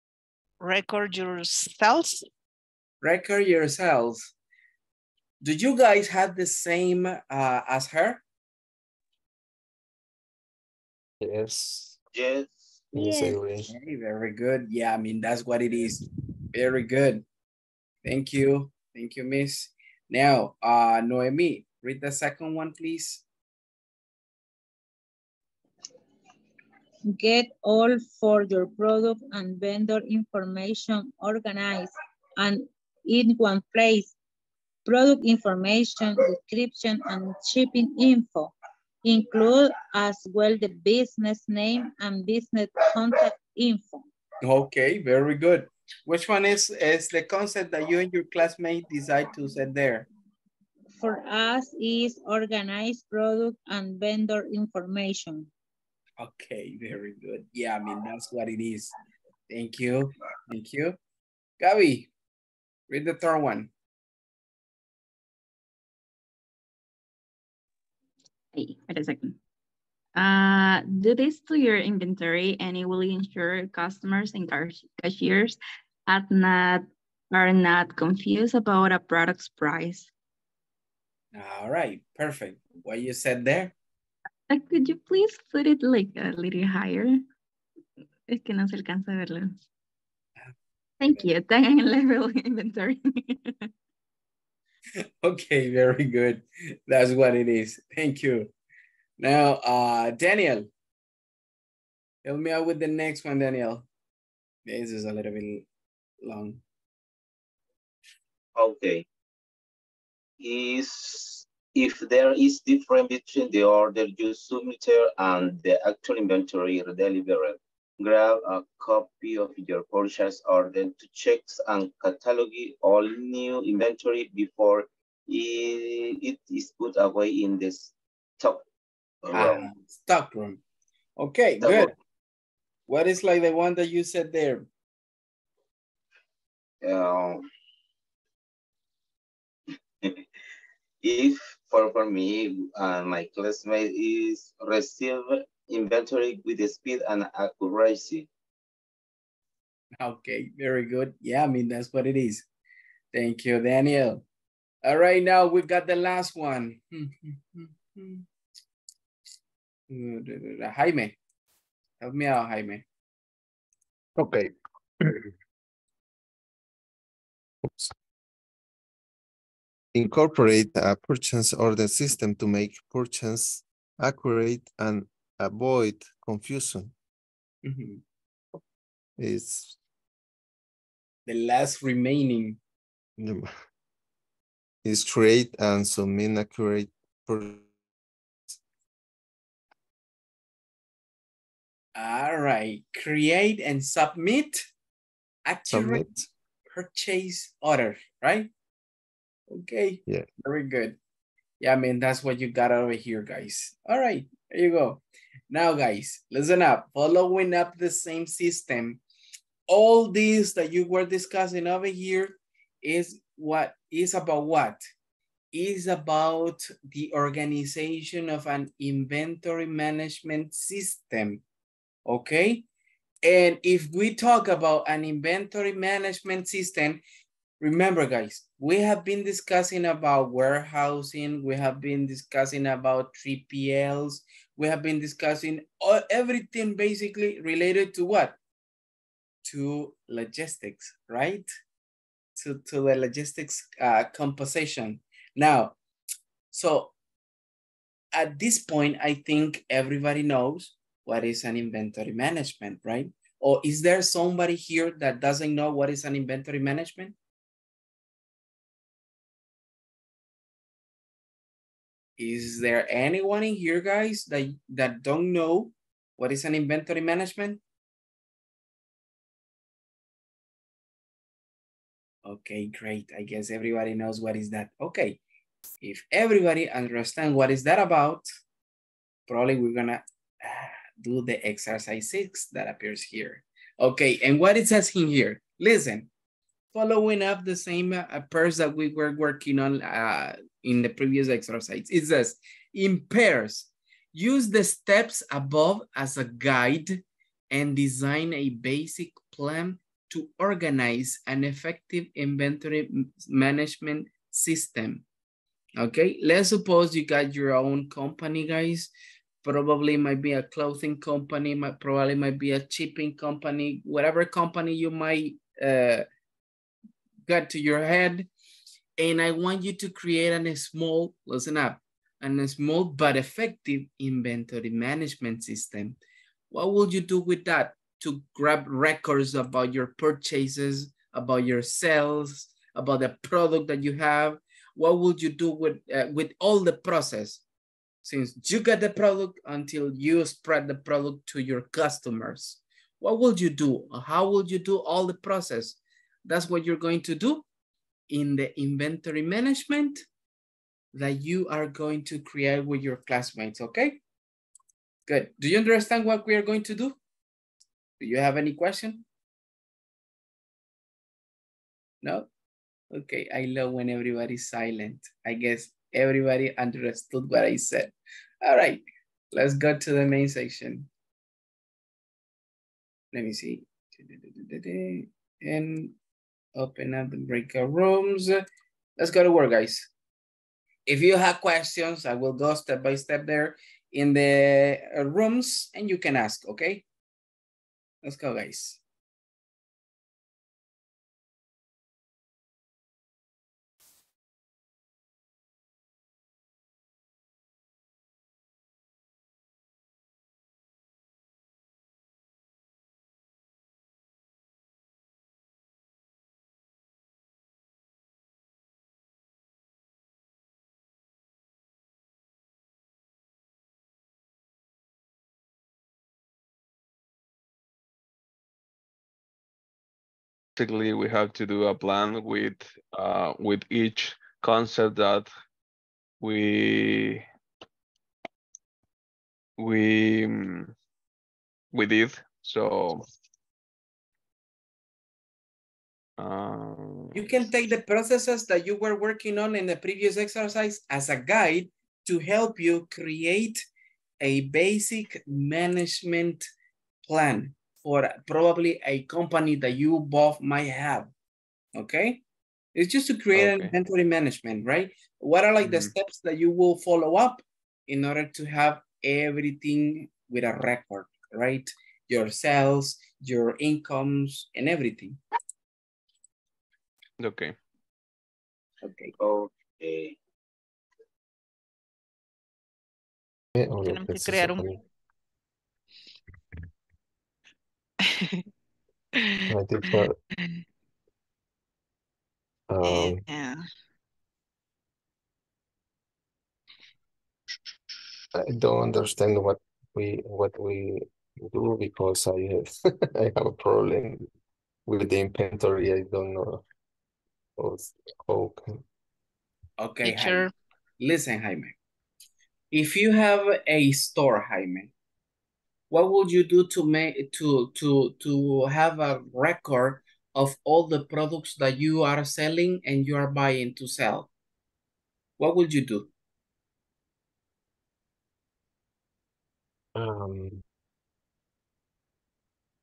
Record your sales, Record your sales. Do you guys have the same uh, as her? Yes. Yes. Yes, I agree. Okay, very good. Yeah, I mean, that's what it is. Very good. Thank you. Thank you, miss. Now, uh, Noemi, read the second one, please. Get all for your product and vendor information organized and in one place. Product information, description, and shipping info. Include as well the business name and business contact info. Okay, very good. Which one is, is the concept that you and your classmate decide to set there? For us is organized product and vendor information. Okay, very good. Yeah, I mean, that's what it is. Thank you. Thank you. Gabi, read the third one. Hey, wait a second. Uh, do this to your inventory and it will ensure customers and cashiers are not, are not confused about a product's price. All right, perfect. What you said there? Uh, could you please put it like a little higher? Es que no se alcanza a verlo. Thank you. El level inventory. Okay, very good. That's what it is. Thank you. Now, uh, Daniel, help me out with the next one, Daniel. This is a little bit long. Okay. Is if there is difference between the order you submitted and the actual inventory delivered, grab a copy of your purchase order to check and catalog all new inventory before it, it is put away in the stock Ah, room. stock room. Okay, Stock good. room. What is like the one that you said there? Um, if for, for me and my classmate is receive inventory with the speed and accuracy. Okay, very good. Yeah, I mean, that's what it is. Thank you, Daniel. All right, now we've got the last one. Jaime, help me out, Jaime. Okay. Incorporate a purchase order system to make purchase accurate and avoid confusion. Mhm. Is The last remaining. is create and submit accurate All right, create and submit accurate submit. purchase order, right? Okay. Yeah. Very good. Yeah, I mean, that's what you got over here, guys. All right, there you go. Now, guys, listen up. Following up the same system, all this that you were discussing over here is what is about what? Is about the organization of an inventory management system. Okay. And if we talk about an inventory management system, remember guys, we have been discussing about warehousing, we have been discussing about 3PLs, we have been discussing all, everything basically related to what? To logistics, right? To, to the logistics uh, composition. Now, so at this point, I think everybody knows what is an inventory management, right? Or is there somebody here that doesn't know what is an inventory management? Is there anyone in here, guys, that, that don't know what is an inventory management? Okay, great. I guess everybody knows what is that. Okay, if everybody understand what is that about, probably we're gonna ah, do the exercise six that appears here. Okay, and what it says in here, listen, following up the same uh, pairs that we were working on uh, in the previous exercise, it says, in pairs, use the steps above as a guide and design a basic plan to organize an effective inventory management system. Okay, let's suppose you got your own company, guys. Probably might be a clothing company, might probably might be a shipping company, whatever company you might uh, get to your head. And I want you to create a small, listen up, a small but effective inventory management system. What would you do with that? To grab records about your purchases, about your sales, about the product that you have. What would you do with, uh, with all the process? Since you get the product until you spread the product to your customers. What would you do? How would you do all the process? That's what you're going to do in the inventory management that you are going to create with your classmates, okay? Good. Do you understand what we are going to do? Do you have any question? No? Okay, I love when everybody's silent. I guess everybody understood what I said. All right, let's go to the main section. Let me see. And open up the breakout rooms. Let's go to work, guys. If you have questions, I will go step by step there in the rooms and you can ask, okay? Let's go, guys. Basically we have to do a plan with uh, with each concept that we we mm, we did. So uh, You can take the processes that you were working on in the previous exercise as a guide to help you create a basic management plan for probably a company that you both might have, okay? It's just to create an inventory management, right? What are like the Mhm. steps that you will follow up in order to have everything with a record, right? Your sales, your incomes, and everything. okay. Okay. Okay. O Tenemos que que crear un- I did what, um, Yeah. I don't understand what we what we do because I have I have a problem with the inventory. I don't know how, how Okay, Jaime. Listen, Jaime. If you have a store, Jaime, what would you do to make to to to have a record of all the products that you are selling and you are buying to sell? What would you do? um